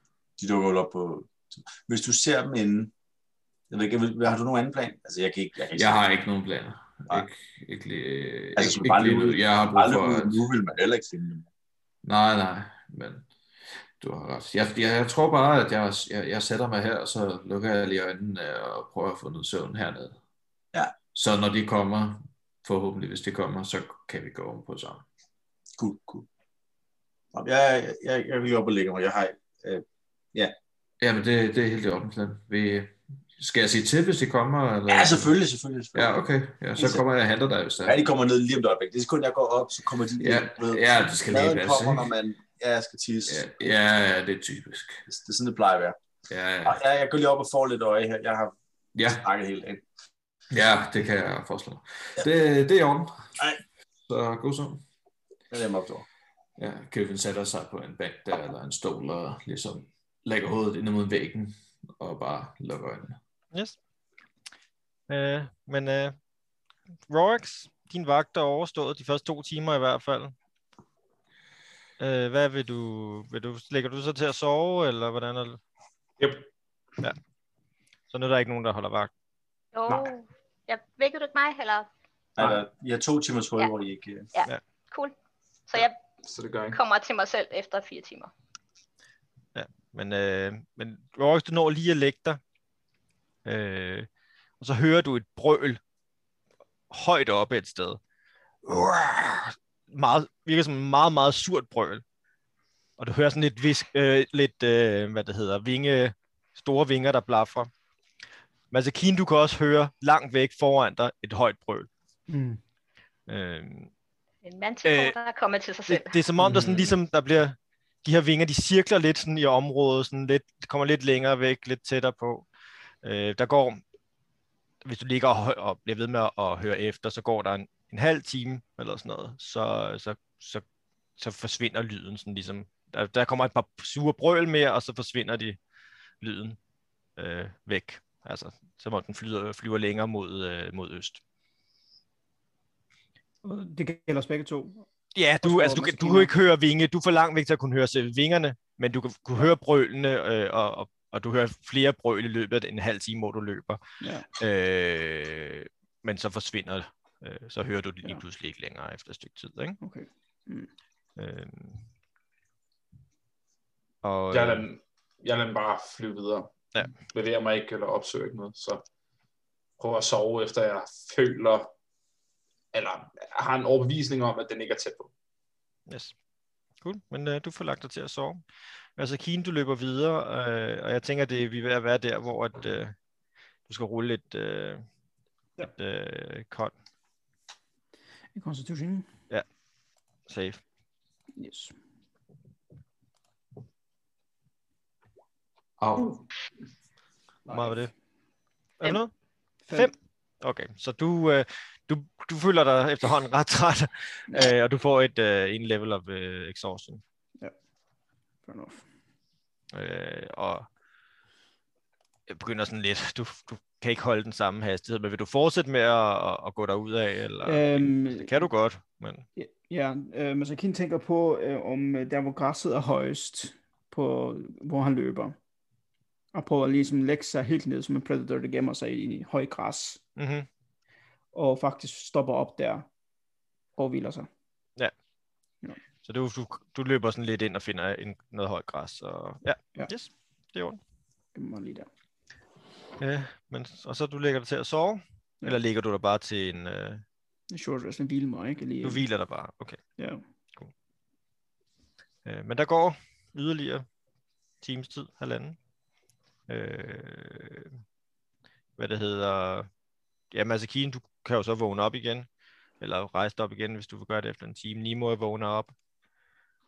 de dukker jo op på... Hvis du ser dem inden, jeg ved ikke, har du nogen anden plan? Altså, jeg kan ikke... Jeg, kan ikke Jeg har ikke nogen planer. Nej. Ikke, ikke, lige, Altså, ikke, skulle ikke bare lige Jeg har brug for... At... nu vil man heller ikke finde dem. Nej, nej, men du har ret. Jeg, jeg, jeg tror bare, at jeg, jeg, jeg sætter mig her, og så lukker jeg lige øjnene og prøver at få noget søvn hernede. Ja. Så når de kommer, forhåbentlig hvis de kommer, så kan vi gå om på sammen. Cool, cool. Nå, Jeg, jeg, jeg vil op og lægge mig. Jeg har... Øh, Ja, men det, det er helt i orden. Vi, Skal jeg sige til, hvis de kommer? Eller? Ja, selvfølgelig, selvfølgelig. selvfølgelig. Ja, okay. Ja, så kommer jeg og henter dig, hvis det Ja, de kommer ned lige om et øjeblik. Det er kun, jeg går op, så kommer de Ja, ved. ja, det skal lige passe, kommer, når man... Ja, jeg skal tisse. Ja, ja, ja, det er typisk. Det, det er sådan, det plejer at være. Ja, ja. Og jeg, jeg går lige op og får lidt øje her. Jeg har ja, snakket helt ind. ja det kan jeg forestille mig. Det, det er orden. Nej. Så god så. Det er dem opstår. Ja, Kevin sætter sig på en bænk der, eller en stol, og ligesom lægger hovedet ind mod væggen, og bare lukker øjnene. Yes. Øh, men øh, Rorax, din vagt er overstået de første to timer i hvert fald. Øh, hvad vil du, vil du, lægger du så til at sove, eller hvordan er det? Yep. Så nu er der ikke nogen, der holder vagt. Jo, Nej. jeg vækkede du ikke mig, eller? Nej, der, jeg har to timers hul, Ja. hvor de ikke... øh, Cool. Så jeg Så det gør jeg ikke. kommer til mig selv efter fire timer. Men, øh, men Rorax, du når lige at lægge dig. Øh, og så hører du et brøl højt oppe et sted. Meget, virker som en meget, meget surt brøl. Og du hører sådan lidt, visk, øh, lidt øh, hvad det hedder, vinge, store vinger, der blaffer. Masakin, du kan også høre langt væk foran dig et højt brøl. Mm. Øh, En manticore, Øh, øh, der er kommet til sig selv. det, det er som om, der sådan Mm. ligesom, der bliver, de her vinger, de cirkler lidt sådan i området, sådan lidt, kommer lidt længere væk, lidt tættere på. Øh, der går, hvis du ligger og, og bliver ved med at, høre efter, så går der en, en halv time eller sådan noget, så, så, så, så forsvinder lyden sådan ligesom, der, der kommer et par sure brøl mere, og så forsvinder de lyden øh, væk. Altså, som om den flyder, flyver længere mod, øh, mod øst. Det gælder os begge to. Ja, du, så altså, du, du kan ikke høre vinge. Du er for langt væk til at kunne høre vingerne, men du kan kunne høre brølene, øh, og, og, og du hører flere brøl i løbet af en halv time, hvor du løber. Ja. Øh, men så forsvinder, øh, så hører du det lige Ja. pludselig ikke længere efter et stykke tid. Ikke? Okay. Øh, og, Jeg lader, den, jeg lader bare flyve videre. Ja. Bevæger mig ikke eller opsøger ikke noget. Så prøver at sove, efter jeg føler, eller har en overbevisning om, at den ikke er tæt på. Yes. Cool, men øh, du får lagt dig til at sove. Altså Kine, du løber videre, øh, og jeg tænker, det vi er ved at være der, hvor at, øh, du skal rulle et, øh, Ja. et øh, kon I Constitution. save. Yes. Au. Hvor meget var det? Er det Fem. noget? Fem? Okay, så du, øh, du, du føler dig efterhånden ret træt, øh, og du får et øh, en level of øh, exhaustion. Fair enough. Øh, og jeg begynder sådan lidt, du, du kan ikke holde den samme hastighed, men vil du fortsætte med at, at, at gå derud af, eller Øhm, det kan du godt, men Ja, øh, Masakin tænker på, øh, om øh, der hvor græsset er højest, på, hvor han løber. Og prøver at ligesom lægge sig helt ned som en predator, der gemmer sig i høj græs. mm-hmm. Og faktisk stopper op der og hviler sig. så du, du, du løber sådan lidt ind og finder en, noget højt græs, og ja, Ja. yes, det er ondt. Gemmer mig lige der. Ja, men, og så du lægger dig til at sove, Ja. eller ligger du der bare til en, øh, En short rest, en hvile mig, ikke? Lige, du hviler der bare, okay. Ja. Øh, men der går yderligere times tid, halvanden. Øh, hvad det hedder... Ja, Masakine, du kan jo så vågne op igen. Eller rejse op igen, hvis du vil gøre det efter en time. Nimo vågner op